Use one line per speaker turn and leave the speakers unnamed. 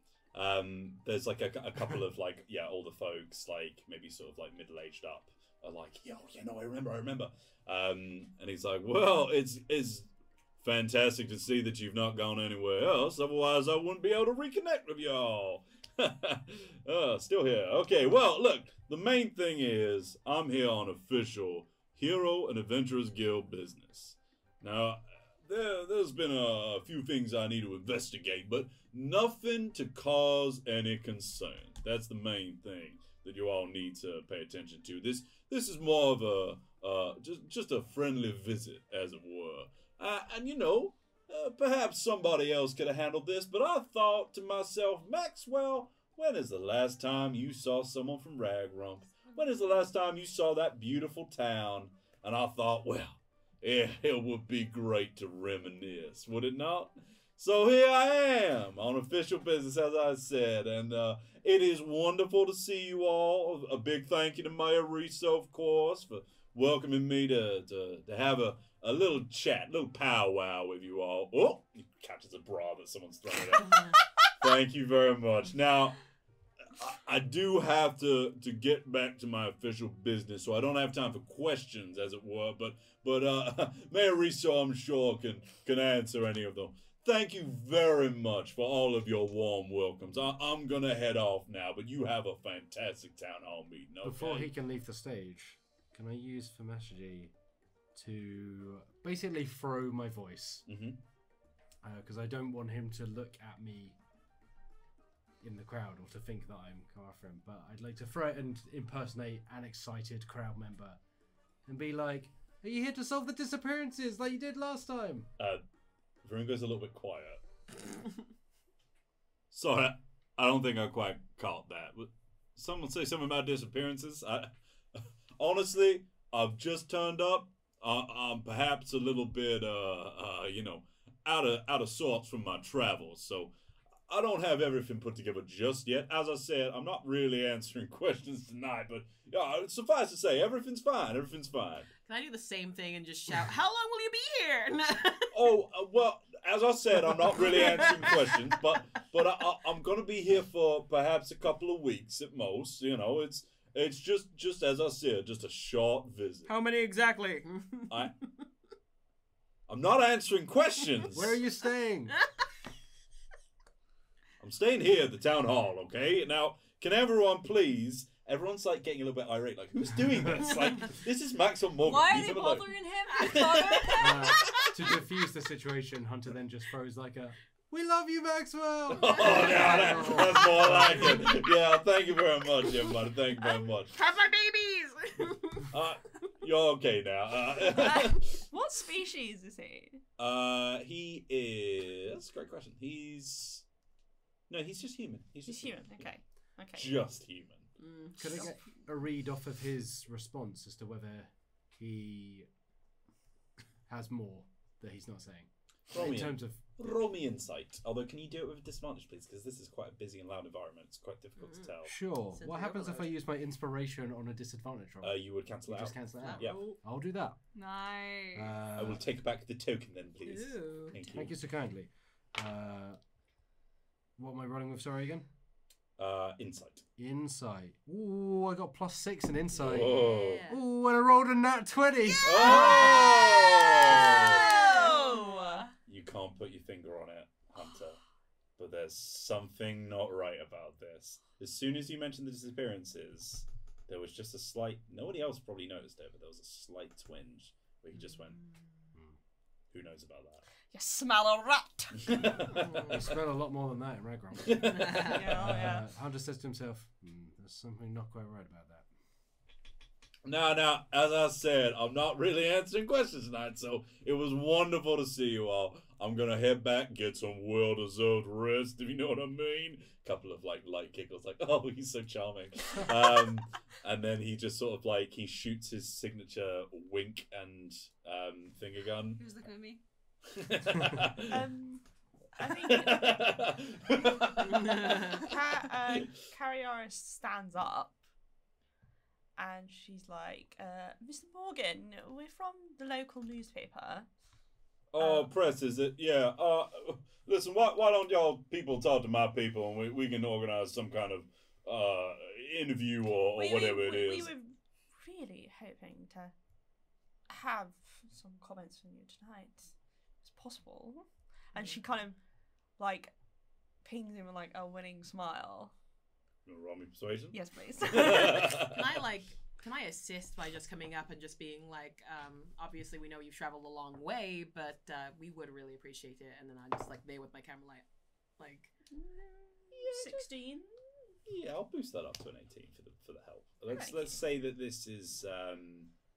Um, there's like a, a couple of like yeah, all the folks like maybe sort of like middle aged up are like yo yeah no I remember I remember. Um, and he's like, well it's it's fantastic to see that you've not gone anywhere else. Otherwise I wouldn't be able to reconnect with y'all. uh, still here. Okay. Well, look. The main thing is I'm here on official Hero and Adventurers Guild business. Now, there, there's been a few things I need to investigate, but nothing to cause any concern. That's the main thing. that you all need to pay attention to. This this is more of a uh, just just a friendly visit, as it were. Uh, and you know, uh, perhaps somebody else could have handled this, but I thought to myself, Maxwell, when is the last time you saw someone from Ragrump? When is the last time you saw that beautiful town? And I thought, well, yeah, it would be great to reminisce, would it not? So here I am on official business, as I said, and uh, it is wonderful to see you all. A big thank you to Mayor Riso, of course, for welcoming me to, to, to have a, a little chat, little powwow with you all. Oh, he catches a bra that someone's thrown at him. Thank you very much. Now, I, I do have to, to get back to my official business, so I don't have time for questions, as it were. But but uh, Mayor Riso, I'm sure, can can answer any of them. Thank you very much for all of your warm welcomes. I, I'm gonna head off now, but you have a fantastic town hall meeting. Okay?
Before he can leave the stage, can I use Famashiji to basically throw my voice?
Mhm.
Because I don't want him to look at me in the crowd or to think that I'm coming after him. But I'd like to throw it and impersonate an excited crowd member and be like, Are you here to solve the disappearances like you did last time?
Uh, Verunga's a little bit quiet. Sorry, I don't think I quite caught that. W- Someone say something about disappearances. I honestly, I've just turned up. Uh, I'm perhaps a little bit, uh, uh, you know, out of out of sorts from my travels. So I don't have everything put together just yet. As I said, I'm not really answering questions tonight. But uh, suffice to say, everything's fine. Everything's fine.
Can I do the same thing and just shout, How long will you be here?
Oh uh, well, as I said, I'm not really answering questions, but but I, I, I'm gonna be here for perhaps a couple of weeks at most. You know, it's it's just just as I said, just a short visit.
How many exactly?
I I'm not answering questions.
Where are you staying?
I'm staying here at the town hall. Okay, now can everyone please? Everyone's like getting a little bit irate. Like, who's doing this? Like, this is Max on Morgan.
Why are
leave
they
him alone.
bothering him? He's bothering him.
Uh, to defuse the situation, Hunter then just throws like a, "We love you, Maxwell."
Oh, no, that, that's more like it. Yeah, thank you very much, everybody. Thank you very much.
Have my babies!
Uh, you're okay now. Uh,
What species is he?
Uh, he is. That's a great question. He's no, he's just human. He's
He's
just
human. Okay. Okay.
Just human.
Could I get a read off of his response as to whether he has more that he's not saying
Roll
in
me,
terms of?
roll me insight. Although, can you do it with disadvantage, please? Because this is quite a busy and loud environment. It's quite difficult
Mm-hmm.
to tell.
Sure.
Sensory
What happens if I
overload.
use my inspiration on a disadvantage roll?
Uh, you would cancel
You
out.
just cancel it out.
Yeah.
I'll do that.
Nice.
I
Uh,
will take back the token then, please.
Ooh.
Thank you.
thank you so kindly. Uh, what am I rolling with? Sorry again.
Uh, insight.
Insight. Ooh, I got plus six in insight.
Oh.
Yeah.
Ooh, and I rolled a nat twenty.
Oh!
Oh!
You can't put your finger on it, Hunter. But there's something not right about this. As soon as you mentioned the disappearances, there was just a slight. Nobody else probably noticed it, but there was a slight twinge where you just went, "Hmm, "Who knows about
You smell a rat.
I
that?"
smell a lot more than that in Ragron.
Oh,
Yeah, yeah.
Uh, Hunter says to himself, "Hmm, "There's something not quite right about that."
no, no. As I said, I'm not really answering questions tonight, so it was wonderful to see you all. I'm gonna head back, get some well-deserved rest, if you know what I mean. Couple of like light giggles, like, "Oh, he's so charming." um, and then he just sort of like he shoots his signature wink and um, finger gun.
Who's looking at me?
Um, I think Ca- uh, Carrieris stands up and she's like, uh, Mr. Morgan, we're from the local newspaper.
oh,
Um,
press is it? Yeah. Uh, listen, why why don't y'all people talk to my people and we, we can organize some kind of uh interview or, or
we, we-
whatever
we,
it is.
We were really hoping to have some comments from you tonight, if possible. And she kind of like pings him with like a winning smile.
You wanna roll me persuasion.
Yes, please.
Can I like? Can I assist by just coming up and just being like, um, obviously we know you've traveled a long way, but uh, we would really appreciate it. And then I'm just like there with my camera light, like
16.
Yeah, I'll boost that up to an 18 for the for the help. Let's let's say that this is um